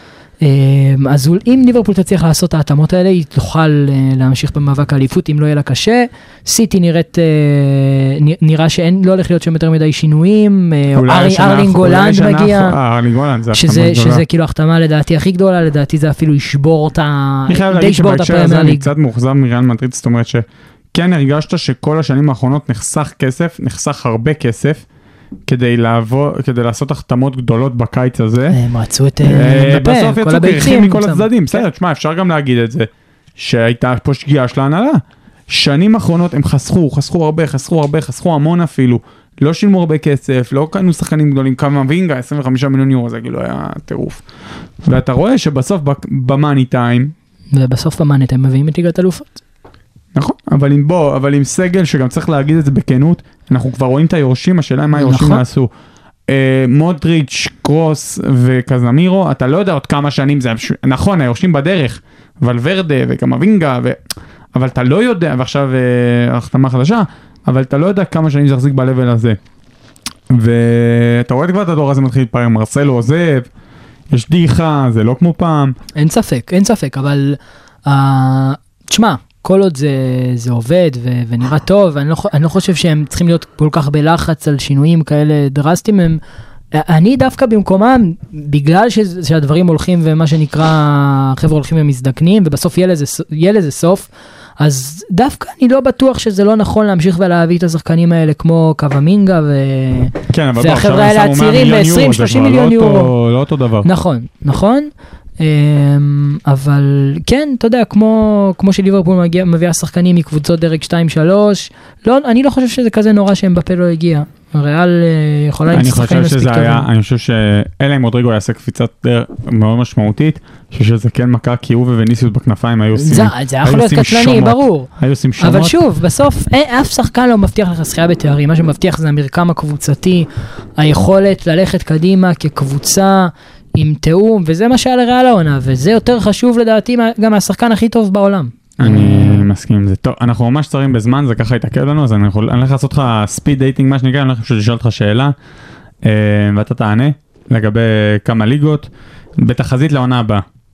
אמ, אז אול- אם ליברפול תצליח לעשות את ההתאמות האלה, היא תוכל אה, להמשיך במאבק האליפות אם לא יהיה לה קשה. סיטי נראית, אה, נ- נראה שאין, לא הולך להיות שם יותר מדי שינויים, אה, אולי ארי- השנה- ארלינג אולי גולנד השנה- מגיע, אה, ארלינג גולנד זה שזה, החתמה גדולה. שזה כאילו החתמה לדעתי הכי גדולה, לדעתי זה אפילו ישבור את ה... אני חייב די להגיד ישבור את שבהקשר הפרמייר הזה אני ליג. קצת מאוכזב מריאל מדריד, זאת אומרת שכן הרגשת שכל השנים האחרונות נחסך כסף, נחסך הרבה כסף, כדי לעבור, כדי לעשות החתמות גדולות בקיץ הזה. אה, הם רצו את אה, אה, בסוף מפה, כל יצאו קרחים הביצים. כן. מכל שם. הצדדים, בסדר, תשמע, אפשר גם להגיד את זה, שהייתה פה שגיאה של ההנהלה. שנים אחרונות הם חסכו, חסכו הרבה, חסכו הרבה, חסכו המון אפילו. לא שילמו הרבה כסף, לא קנו שחקנים גדולים, כמה וינגה, 25 מיליון יורו, זה כאילו היה טירוף. ואתה רואה שבסוף בק- במאני טיים, ובסוף במאנט הם מביאים את ליגת אלופות. נכון, אבל עם בוא, אבל עם סגל שגם צריך להגיד את זה בכנות, אנחנו כבר רואים את היורשים, השאלה היא מה היורשים נכון. יעשו. אה, מודריץ', קרוס וקזמירו, אתה לא יודע עוד כמה שנים זה, המש- נכון, היורשים בדרך, ולוורדה וקמבינגה, ו... אבל אתה לא יודע, ועכשיו אה, החתמה חדשה, אבל אתה לא יודע כמה שנים זה יחזיק ב-level הזה. ואתה רואה כבר את הדור הזה מתחיל להתפרר, מרסלו עוזב, יש דיחה, זה לא כמו פעם. אין ספק, אין ספק, אבל... אה, תשמע, כל עוד זה, זה עובד ו, ונראה טוב, אני לא, חו- אני לא חושב שהם צריכים להיות כל כך בלחץ על שינויים כאלה דרסטיים. הם, אה, אני דווקא במקומם, בגלל ש, שהדברים הולכים ומה שנקרא, החבר'ה הולכים ומזדקנים, ובסוף יהיה לזה, ס- יהיה לזה סוף, אז דווקא אני לא בטוח שזה לא נכון להמשיך ולהביא את השחקנים האלה כמו קוואמינגה ו... כן, אבל בוא, והחבר'ה עכשיו הם האלה שמו 100 הצעירים מיליון יורו, זה ב- 20-30 כבר לא מיליון אותו- יורו. לא אותו דבר. נכון, נכון. אמ, אבל כן, אתה יודע, כמו, כמו שליברפול מגיע, מביאה שחקנים מקבוצות דרג 2-3, לא, אני לא חושב שזה כזה נורא שבפה לא הגיע. ריאל אה, יכולה עם אני שחקנים חושב מספיק שזה היה, טובים. אני חושב שאלא אם רודריגו יעשה קפיצת דרך מאוד משמעותית, אני חושב שזה כן מכה כי הוא ווניסיוס בכנפיים היו זה, עושים, זה היה היו יכול להיות עושים קטלני, שומות. ברור. היו עושים אבל שמות, שוב, בסוף אה, אף שחקן לא מבטיח לך זכייה בתארים, מה שמבטיח זה המרקם הקבוצתי, היכולת ללכת קדימה כקבוצה עם תיאום, וזה מה שהיה לריאל העונה, וזה יותר חשוב לדעתי מה- גם מהשחקן הכי טוב בעולם. אני מסכים עם זה. טוב, אנחנו ממש צרים בזמן, זה ככה התעכב לנו, אז אני יכול- אני הולך לעשות לך ספיד דייטינג, מה שנקרא, אני הולך פשוט לשאול אותך שאלה, אה, ואתה תענה לגבי כמה ליגות, בתחזית לעונה הבאה.